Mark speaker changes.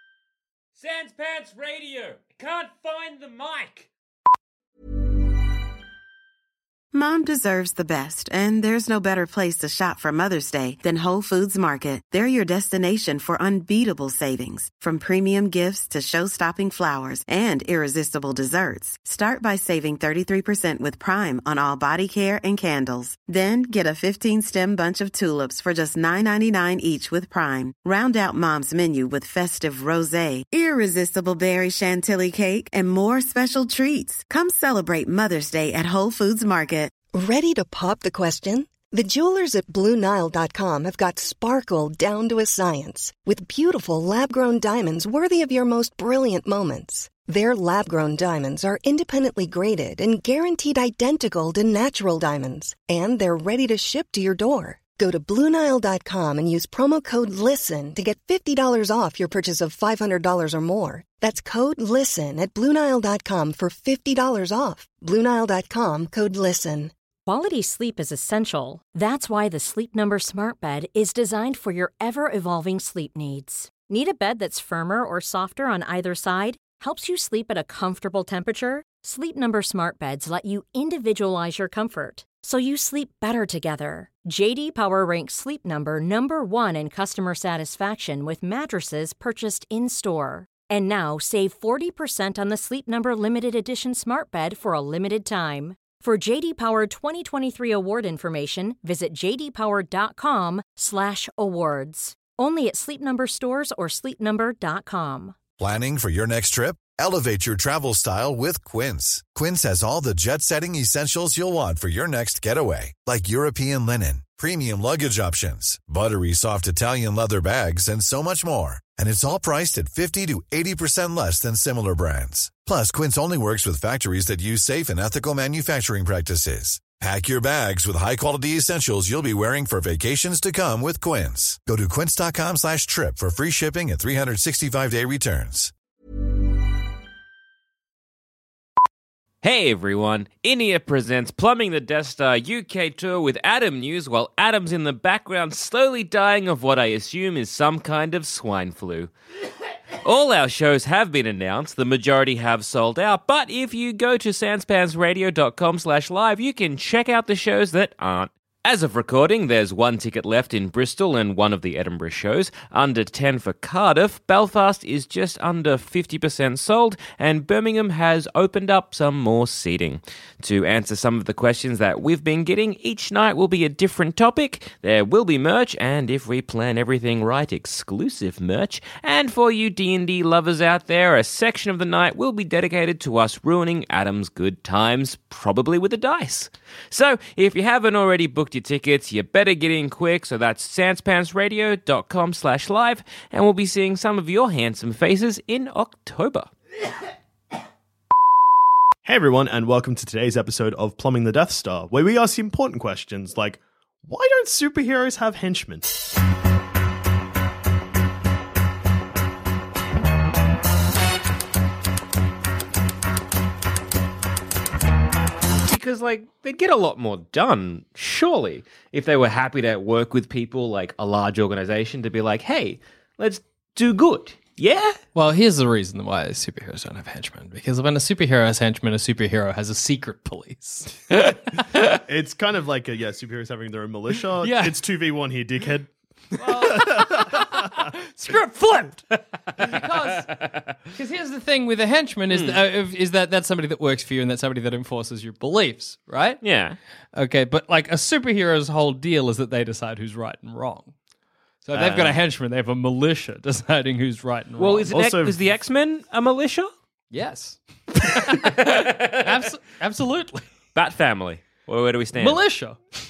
Speaker 1: Sans Pants Radio. I can't find the mic.
Speaker 2: Mom deserves the best, and there's no better place to shop for Mother's Day than Whole Foods Market. They're your destination for unbeatable savings, from premium gifts to show-stopping flowers and irresistible desserts. Start by saving 33% with Prime on all body care and candles. Then get a 15-stem bunch of tulips for just $9.99 each with Prime. Round out Mom's menu with festive rosé, irresistible berry chantilly cake, and more special treats. Come celebrate Mother's Day at Whole Foods Market.
Speaker 3: Ready to pop the question? The jewelers at BlueNile.com have got sparkle down to a science with beautiful lab grown diamonds worthy of your most brilliant moments. Their lab grown diamonds are independently graded and guaranteed identical to natural diamonds, and they're ready to ship to your door. Go to BlueNile.com and use promo code LISTEN to get $50 off your purchase of $500 or more. That's code LISTEN at BlueNile.com for $50 off. BlueNile.com code LISTEN.
Speaker 4: Quality sleep is essential. That's why the Sleep Number Smart Bed is designed for your ever evolving sleep needs. Need a bed that's firmer or softer on either side? Helps you sleep at a comfortable temperature? Sleep Number Smart Beds let you individualize your comfort so you sleep better together. JD Power ranks Sleep Number number 1 in customer satisfaction with mattresses purchased in-store. And now save 40% on the Sleep Number limited edition Smart Bed for a limited time. For JD Power 2023 award information, visit jdpower.com/awards. Only at Sleep Number stores or sleepnumber.com.
Speaker 5: Planning for your next trip? Elevate your travel style with Quince. Quince has all the jet setting essentials you'll want for your next getaway, like European linen, premium luggage options, buttery soft Italian leather bags, and so much more. And it's all priced at 50 to 80% less than similar brands. Plus, Quince only works with factories that use safe and ethical manufacturing practices. Pack your bags with high-quality essentials you'll be wearing for vacations to come with Quince. Go to quince.com slash trip for free shipping and 365-day returns.
Speaker 1: Hey everyone, Inia presents Plumbing the Death Star UK tour with Adam News while Adam's in the background slowly dying of what I assume is some kind of swine flu. All our shows have been announced, the majority have sold out, but if you go to sanspansradio.com slash live, you can check out the shows that aren't. As of recording, there's one ticket left in Bristol and one of the Edinburgh shows, under 10 for Cardiff, Belfast is just under 50% sold, and Birmingham has opened up some more seating. To answer some of the questions that we've been getting, each night will be a different topic, there will be merch, and if we plan everything right, exclusive merch. And for you D&D lovers out there, a section of the night will be dedicated to us ruining Adam's good times, probably with a dice. So, if you haven't already booked your tickets, you better get in quick. So that's sanspantsradio.com slash live, and we'll be seeing some of your handsome faces in October.
Speaker 6: Hey everyone, and welcome to today's episode of Plumbing the Death Star, where we ask important questions like why don't superheroes have henchmen?
Speaker 1: because like they'd get a lot more done surely if they were happy to work with people like a large organization to be like hey let's do good Yeah.
Speaker 7: Well, here's the reason why superheroes don't have henchmen. Because when a superhero has henchmen, a superhero has a secret police.
Speaker 6: It's kind of like a yeah, superheroes having their own militia.
Speaker 7: Yeah.
Speaker 6: it's two v one here, dickhead.
Speaker 7: Script flipped. because 'cause here's the thing with a henchman
Speaker 1: Hmm.
Speaker 7: is that, uh, is that that's somebody that works for you and that's somebody that enforces your beliefs, right?
Speaker 1: Yeah.
Speaker 7: Okay, but like a superhero's whole deal is that they decide who's right and wrong. So if they've got a henchman, they have a militia deciding who's right and wrong.
Speaker 1: Ah. Well, is it
Speaker 6: Also-
Speaker 1: is the X Men a militia?
Speaker 7: yes, Abso- absolutely
Speaker 1: Bat Family. Where, where do we stand?
Speaker 7: militia.